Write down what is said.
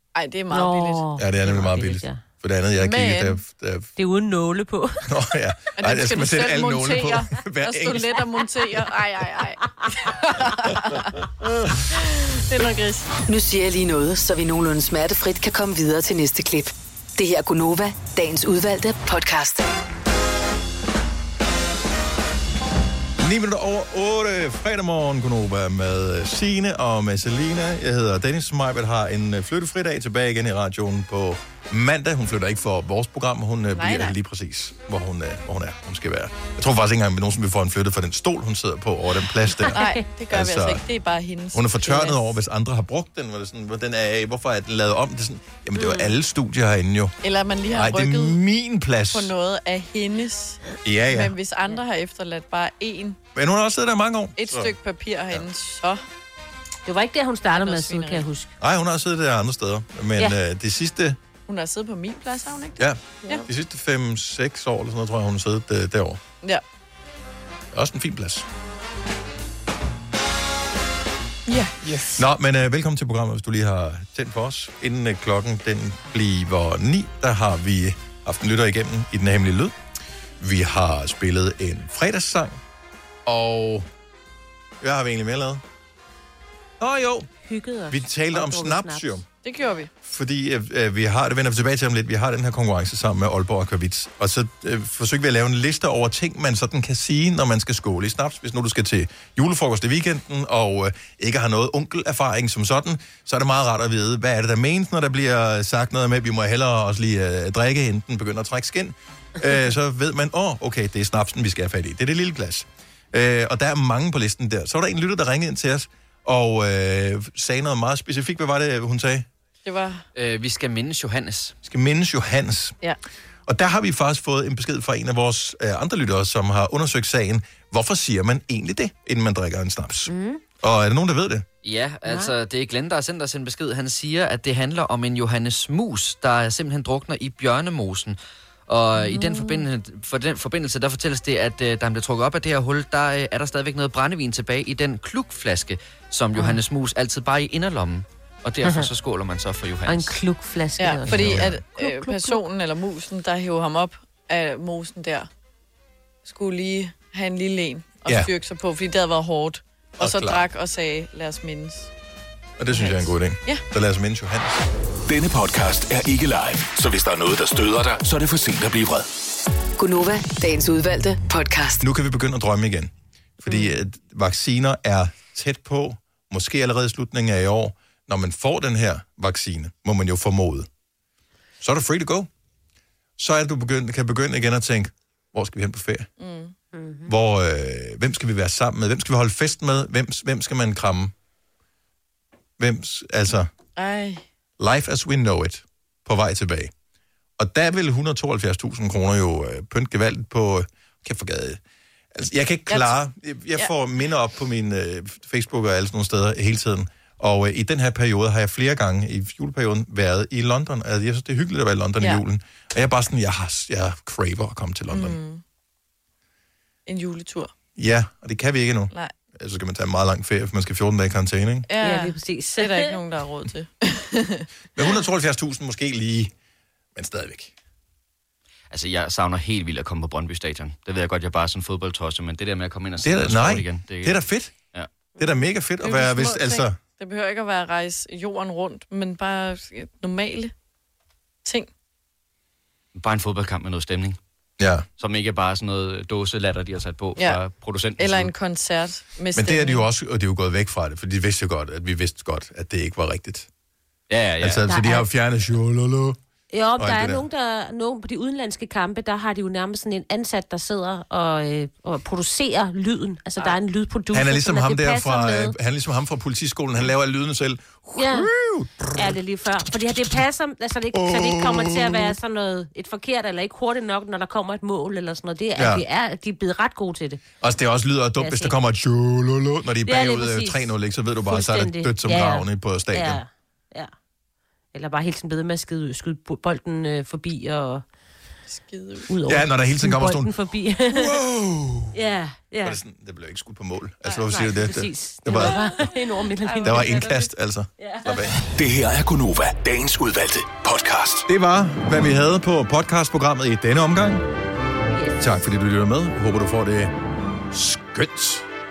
Ej, det er meget Nå. billigt. Ja, det er nemlig meget billigt. For det andet, jeg har kigget, der, Men- der, Det er uden nåle på. Nå ja, Men Ej, den der skal man sætte alle nålene på. Hver Der stod enkelt. let at montere. Ej, ej, ej. Øh, det er noget gris. Nu siger jeg lige noget, så vi nogenlunde smertefrit kan komme videre til næste klip. Det her er Gunova, dagens udvalgte podcast. 9 minutter over 8, fredag morgen, Konoba med Sine og med Selina. Jeg hedder Dennis Meibert, har en øh, flyttefri dag tilbage igen i radioen på mandag. Hun flytter ikke for vores program, hun nej, bliver nej. lige præcis, hvor hun, øh, hvor hun er. Hun skal være. Jeg tror faktisk ikke engang, at nogen som vil få hende flyttet fra den stol, hun sidder på over den plads der. Nej, det gør altså, vi altså ikke. Det er bare hendes. Hun er fortørnet plads. over, hvis andre har brugt den. Hvor det sådan, hvor den er, hvorfor er den lavet om? Det er sådan, jamen, det var alle studier herinde jo. Eller at man lige Mm. har Nej, det rykket er min plads. på noget af hendes. Ja, ja. Men hvis andre har efterladt bare én, Men hun har også siddet der i mange år. et så- stykke papir herinde, så... Det var ikke der, hun startede med at sidde, kan jeg huske. Nej, hun har også siddet der andre steder. Men Ja. ja. øh, det sidste, Hun har siddet på min plads, har hun ikke? ja, Ja. ja. de sidste 5-6 år eller sådan noget, tror jeg, hun har siddet øh, derovre. Ja. Også en fin plads. Ja. Yes. Nå, men øh, velkommen til programmet, hvis du lige har tændt for os. Inden øh, klokken den bliver 9, der har vi haft en lytter igennem i Den Hemmelige Lyd. Vi har spillet en fredagssang, og hvad har vi egentlig mere lavet? Nå jo, Hygget os. vi talte Og om drukket snaps, jo. Det gjorde vi. fordi øh, øh, vi har, det vender vi tilbage til om lidt, vi har den her konkurrence sammen med Aalborg og Kvavits, og så øh, forsøger vi at lave en liste over ting, man sådan kan sige, når man skal skåle i snaps. Hvis nu du skal til julefrokost i weekenden, og øh, ikke har noget onkelerfaring som sådan, så er det meget rart at vide, hvad er det, der menes, når der bliver sagt noget med, at vi må hellere også lige øh, drikke, inden den begynder at trække skin. Øh, så ved man, åh, oh, okay, det er snapsen, vi skal have fat i. Det er det lille glas. Øh, og der er mange på listen der. Så var der en lytter, der ringede ind til os, og øh, sagde noget meget specifikt. Hvad var det, hun sagde? Det var... Øh, vi skal mindes Johannes. skal mindes Johannes. Ja. Og der har vi faktisk fået en besked fra en af vores øh, andre lyttere, som har undersøgt sagen. Hvorfor siger man egentlig det, inden man drikker en snaps? Mm. Og er der nogen, der ved det? Ja, altså det er Glenn, der har sendt os en besked. Han siger, at det handler om en Johannes Mus, der simpelthen drukner i bjørnemosen. Og i den forbindelse, for den forbindelse, der fortælles det, at øh, da han blev trukket op af det her hul, der øh, er der stadigvæk noget brændevin tilbage i den klukflaske, som Johannes Mus altid bare i inderlommen. Og derfor så skåler man så for Og en Johannes. klukflaske. Ja, også. fordi at øh, personen eller musen, der hæver ham op af mosen der, skulle lige have en lille en og Ja. styrke sig på, fordi det havde været hårdt. Og, Og så klar. drak og sagde, lad os mindes. Og det synes jeg er en god idé. Ja. Så lad os mindes Johannes. Denne podcast er ikke live, så hvis der er noget, der støder dig, så er det for sent at blive vred. Gunova, dagens udvalgte podcast. Nu kan vi begynde at drømme igen. Fordi mm. at vacciner er tæt på, måske allerede i slutningen af i år. Når man får den her vaccine, må man jo formode. Så er du free to go. Så er det, du begynd, kan begynde igen at tænke, hvor skal vi hen på ferie? Mm. Mm-hmm. Hvor, øh, hvem skal vi være sammen med? Hvem skal vi holde fest med? Hvem, hvem skal man kramme? Hvem, s- altså, Ej. life as we know it, på vej tilbage. Og der vil 172.000 kroner jo øh, pynt gevaldigt på, øh, kan forgade. Altså, jeg kan ikke Jeg t- klare, jeg, jeg Ja. får minder op på min øh, Facebook og alle sådan nogle steder hele tiden. Og øh, i den her periode har jeg flere gange i juleperioden været i London. Altså, jeg synes, det er hyggeligt at være i London ja. Ja. i julen. Og jeg er bare sådan, jeg, har, jeg craver at komme til London. Mm. En juletur. Ja, og det kan vi ikke endnu. Altså, Nej. Så skal man tage en meget lang ferie, for man skal 14 dage i karantæne, ikke? Ja, Ja, lige præcis. Det er der ikke nogen, der har råd til. Men 172.000 måske lige, men stadigvæk. Altså, jeg savner helt vildt at komme på Brøndby Stadion. Det ved jeg godt, jeg bare er sådan en fodboldtosse, men det der med at komme ind og Det se er noget da, nej, sport igen. er- det er da fedt. Ja. Det er da mega fedt Det er at jo de være, små hvis, ting. altså... Det behøver ikke at være at rejse jorden rundt, men bare øh, normale ting. Bare en fodboldkamp med noget stemning. Ja. Som ikke er bare sådan noget dåselatter, de har sat på ja. Ja. fra producenten. Eller en koncert med Men det er de jo også, og de er jo gået væk fra det, for de vidste jo godt, at vi vidste godt, at det ikke var rigtigt. Ja, ja, ja. Altså, så de har jo fjernet shololo. Jo, og der alt er det der. nogen, der, nogen på de udenlandske kampe, der har de jo nærmest sådan en ansat, der sidder og, øh, og producerer lyden. Altså, der er en lydproducer. Han er ligesom sådan, at ham det der passer fra, med. øh, han er ligesom ham fra politiskolen, han laver alle lydene selv. Ja. ja, det er lige før. Fordi det passer, altså det, så det ikke kommer til at være sådan noget et forkert, eller ikke hurtigt nok, når der kommer et mål eller sådan noget. Det er, Ja. ja. det er, de er blevet ret gode til det. Og det også lyder dumt, Ja, hvis der se. kommer et shololo, når de Ja, er lige bagud øh, præcis. 3-0, ikke? så ved du bare, så er det Fuldstændig. dødt som Ja, ja. gravene på stadion. Ja, ja. Eller bare hele tiden bedre med at skide, skyde bo- bolden øh, forbi og... Skide ud over. Ja, når der hele tiden kommer sådan bolden nogle- forbi. Wow! ja, Ja. ja. Det, sådan, det blev ikke skudt på mål. Altså, hvorfor siger du det? Præcis. Det, det var, enormt midlertidigt. Der var indkast, altså. Det her er Gunova, dagens udvalgte podcast. Det var, hvad vi havde på podcastprogrammet i denne omgang. Yes. Tak fordi du lytter med. Jeg håber, du får det skønt.